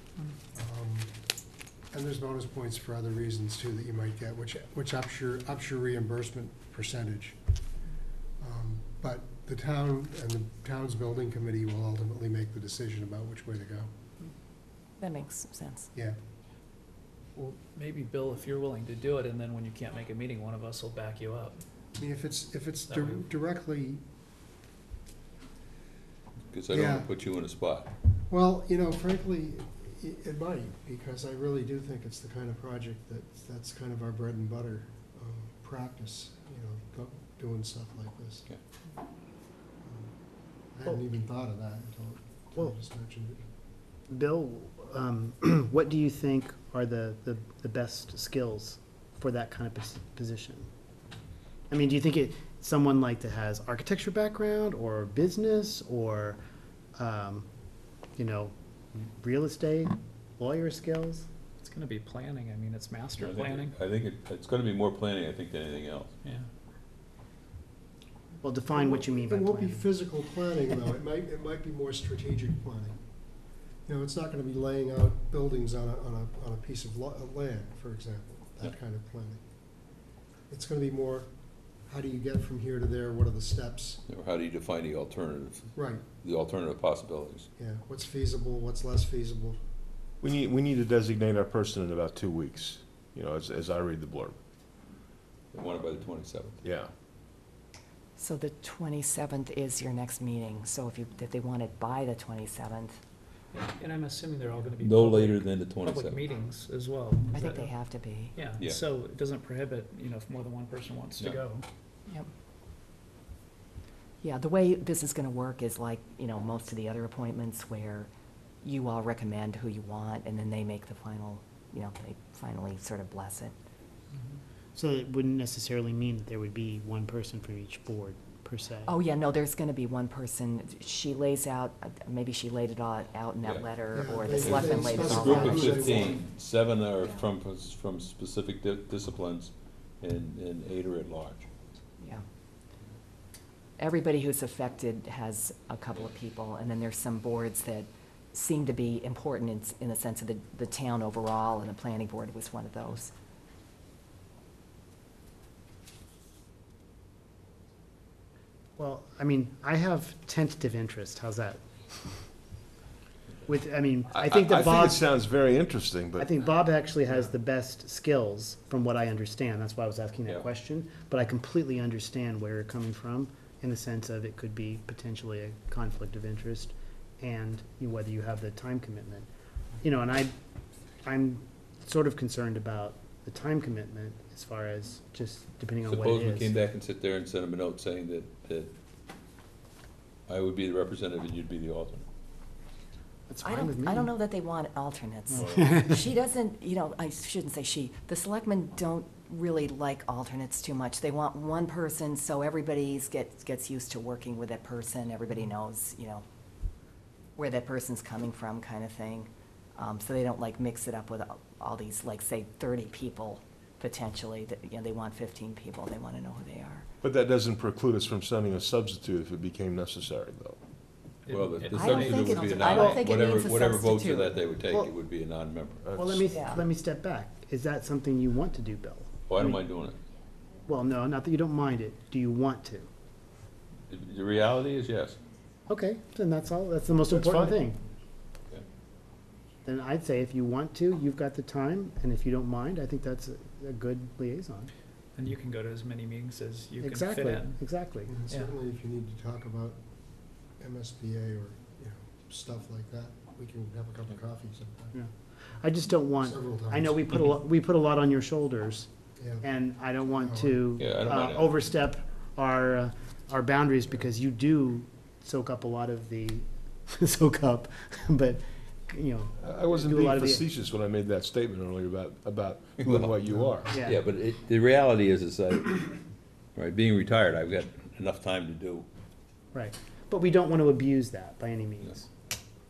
Um, And there's bonus points for other reasons too that you might get, which, which ups your, ups your reimbursement percentage. Um, But the town and the town's building committee will ultimately make the decision about which way to go. That makes sense. Yeah, Well, maybe, Bill, if you're willing to do it, and then when you can't make a meeting, one of us will back you up. I mean, if it's, if it's That way- dir- directly, Because I don't want Yeah. to put you in a spot. well, you know, frankly, i- it might, because I really do think it's the kind of project that, that's kind of our bread and butter um, practice, you know, go, doing stuff like this. Okay. Um, I hadn't even thought of that until- until Well- you just mentioned it. Bill, um, what do you think are the, the, the best skills for that kind of pos- position? I mean, do you think it, someone like that has architecture background or business or, um, you know, real estate, lawyer skills? It's gonna be planning, I mean, it's master I think it- planning, I think it- it's gonna be more planning, I think, than anything else. yeah. Well, define what you mean by It won't be planning. physical planning, though, it might, it might be more strategic planning. You know, it's not gonna be laying out buildings on a, on a, on a piece of lo- of land, for example, that Yeah. kind of planning. It's gonna be more, how do you get from here to there, what are the steps, Or how do you define the alternative, right, the alternative possibilities? yeah, what's feasible, what's less feasible, We need, we need to designate our person in about two weeks, you know, as, as I read the blurb. I want it by the twenty-seventh. Yeah. So the 27th is your next meeting, so if you, if they want it by the 27th, And I'm assuming they're all gonna be. No public- later than the Public twenty-seventh. meetings as well. I think But- they have to be. Yeah, Yeah. so it doesn't prohibit, you know, if more than one person wants to Yeah. go. Yeah, the way this is gonna work is like, you know, most of the other appointments where you all recommend who you want, and then they make the final, you know, they finally sort of bless it. So it wouldn't necessarily mean that there would be one person for each board, per se. Oh, yeah, no, there's gonna be one person, she lays out, maybe she laid it all out in that Yeah. letter, Yeah, or they- the they selectmen laid it It's a specify all group out. of who they fifteen, want. seven are from, from specific di- disciplines, and, and eight are at large. Yeah. Everybody who's affected has a couple of people, and then there's some boards that seem to be important in, s- in the sense of the, the town overall, and the planning board was one of those. Well, I mean, I have tentative interest, how's that? With, I mean, I think that I think Bob. it sounds very interesting, but. I think Bob actually has the best skills, from what I understand, that's why I was asking Yeah. that question, but I completely understand where you're coming from, in the sense of it could be potentially a conflict of interest, and you- whether you have the time commitment. You know, and I, I'm sort of concerned about the time commitment, as far as just depending on what Suppose we it came is. back and sit there and sent them a note saying that, that I would be the representative and you'd be the alternate. That's I fine with don't, me. I don't know that they want alternates. She doesn't, you know, I shouldn't say she, the selectmen don't really like alternates too much. They want one person, so everybody's gets, gets used to working with that person, everybody knows, you know, where that person's coming from kind of thing. Um, so they don't like mix it up with all- all these, like, say, thirty people potentially, that, you know, they want fifteen people, they wanna know who they are. But that doesn't preclude us from sending a substitute if it became necessary, though. Well, the, the I don't substitute think would it- be a I don't non, think it whatever, means a whatever votes substitute. of that they would take, Well- it would be a non-member. Well, let me, Yeah. let me step back, is that something you want to do, Bill? Why am mean- I doing it? Well, no, not that you don't mind it, do you want to? The- The reality is yes. Okay, then that's all, that's the most That's important fine. thing. Okay. Then I'd say if you want to, you've got the time, and if you don't mind, I think that's a, a good liaison. And you can go to as many meetings as you can fit Exactly, in. exactly. And certainly if you need to talk about MSBA or, you know, stuff like that, we can have a cup of coffee sometime, I just don't want, several times. I know we put a lot, we put a lot on your shoulders, Yeah, and I don't want to Yeah, I don't uh, mind that. overstep our, uh, our boundaries, because you do soak up a lot of the, soak up, but, you know, I- I wasn't Do a lot of being the- facetious when I made that statement earlier about, about who and what you are. Yeah, yeah, but it, the reality is, is that, right, being retired, I've got enough time to do, right. But we don't want to abuse that by any means.